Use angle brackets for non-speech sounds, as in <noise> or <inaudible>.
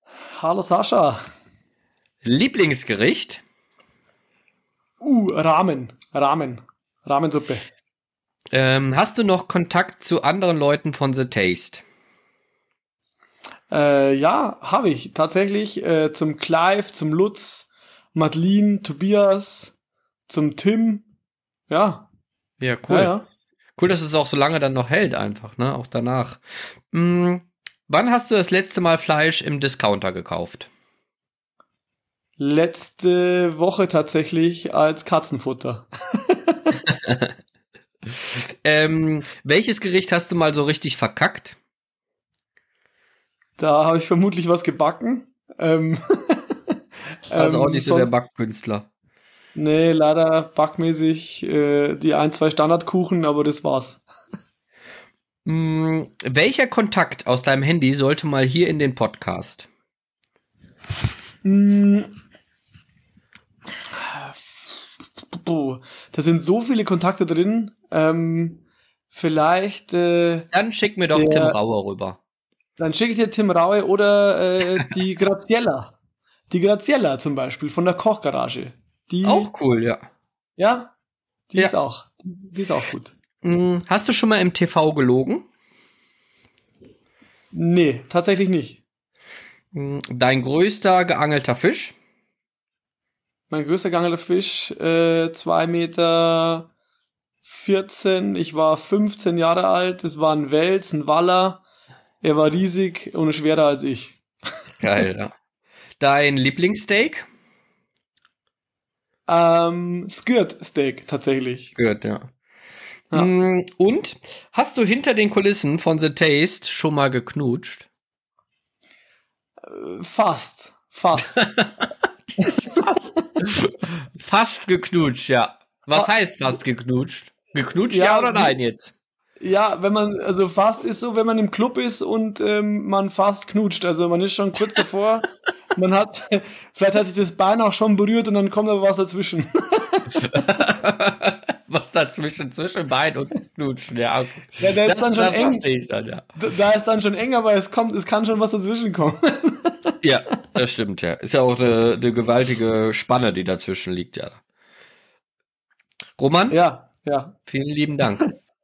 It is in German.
Hallo Sascha. Lieblingsgericht? Uh, Ramen. Ramen. Ramensuppe. Ähm, hast du noch Kontakt zu anderen Leuten von The Taste? Äh, ja, habe ich. Tatsächlich äh, zum Clive, zum Lutz, Madeline, Tobias, zum Tim. Ja, Ja, ja, ja. Cool, dass es auch so lange dann noch hält, einfach, ne? Auch danach. Hm, wann hast du das letzte Mal Fleisch im Discounter gekauft? Letzte Woche tatsächlich als Katzenfutter. Ähm, welches Gericht hast du mal so richtig verkackt? Da habe ich vermutlich was gebacken. Ähm, <laughs> Also auch ähm, nicht so der sonst- Backkünstler. Nee, leider backmäßig äh, die ein, zwei Standardkuchen, aber das war's. Hm, welcher Kontakt aus deinem Handy sollte mal hier in den Podcast? Mm. Boah, Da sind so viele Kontakte drin. Ähm, vielleicht, äh, Dann schick mir doch Der- Tim Rauer rüber. dann schicke ich dir Tim Raue oder äh, <laughs> die Graziella. Die Graziella zum Beispiel von der Kochgarage. Die, Auch cool, ja. Ja, die Ja. ist auch. Die ist auch gut. Hm, hast du schon mal im TV gelogen? Nee, tatsächlich nicht. Hm, Dein größter geangelter Fisch? Mein größter geangelter Fisch, äh, 2 Meter 14. Ich war 15 Jahre alt. Es war ein Wels, ein Waller. Er war riesig und schwerer als ich. <laughs> Geil, ja. Dein Lieblingssteak? Ähm, Skirt-Steak tatsächlich. Gehört, ja. Ja. Mm, Und hast du hinter den Kulissen von The Taste schon mal geknutscht? Äh, Fast. Fast. Fast geknutscht, ja. Was Ah. heißt fast geknutscht? Geknutscht, ja, Ja, oder wie- nein jetzt? ja, wenn man, also fast ist so, wenn man im Club ist und ähm, man fast knutscht. Also man ist schon kurz davor. Man hat, vielleicht hat sich das Bein auch schon berührt und dann kommt aber was dazwischen. <laughs> Was dazwischen, zwischen Bein und Knutschen, ja. Okay. Ja, da ist das dann schon das eng. verstehe ich dann, ja. Da- Da ist dann schon eng, aber es kommt, es kann schon was dazwischen kommen. <laughs> Ja, das stimmt, ja. Ist ja auch eine, eine gewaltige Spanne, die dazwischen liegt, ja. Roman, Ja, ja. vielen lieben Dank.